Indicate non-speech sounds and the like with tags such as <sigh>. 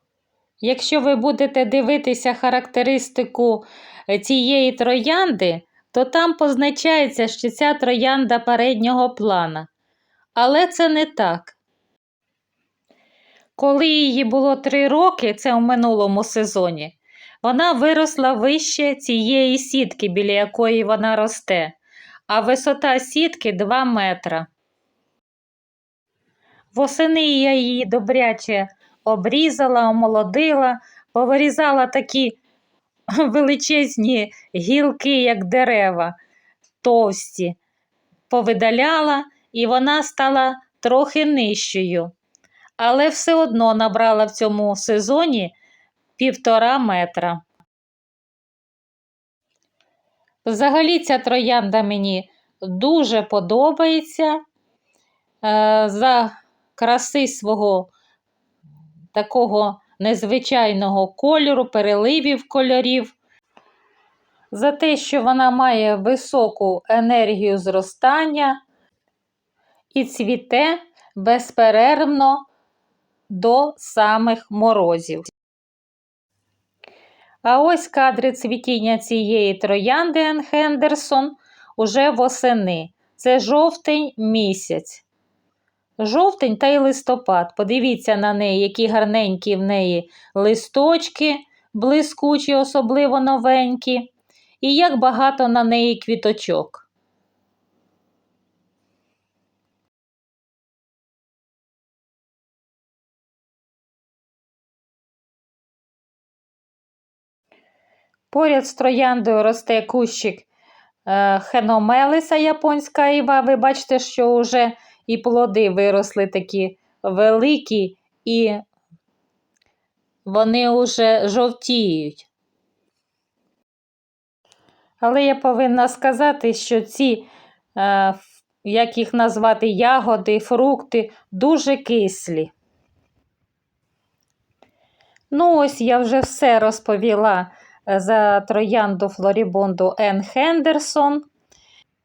Якщо ви будете дивитися характеристику е, цієї троянди, то там позначається, що ця троянда переднього плана. Але це не так. Коли її було три роки, це у минулому сезоні, вона виросла вище цієї сітки, біля якої вона росте, а висота сітки 2 метра. Восени я її добряче обрізала, омолодила, повирізала такі <laughs> величезні гілки, як дерева, товсті, повидаляла, і вона стала трохи нижчою. Але все одно набрала в цьому сезоні півтора метра. Взагалі ця троянда мені дуже подобається. Е, За краси свого такого незвичайного кольору, переливів кольорів. За те, що вона має високу енергію зростання і цвіте безперервно до самих морозів. А ось кадри цвітіння цієї троянди Ен Хендерсон уже восени. Це жовтень місяць. Жовтень та й листопад. Подивіться на неї, які гарненькі в неї листочки, блискучі, особливо новенькі, і як багато на неї квіточок. Поряд з трояндою росте кущик е, хеномелиса японська іва. Ви бачите, що вже і плоди виросли такі великі, і вони вже жовтіють. Але я повинна сказати, що ці, е, як їх назвати, ягоди, фрукти дуже кислі. Ну, ось я вже все розповіла за троянду Флорібонду Ен Хендерсон.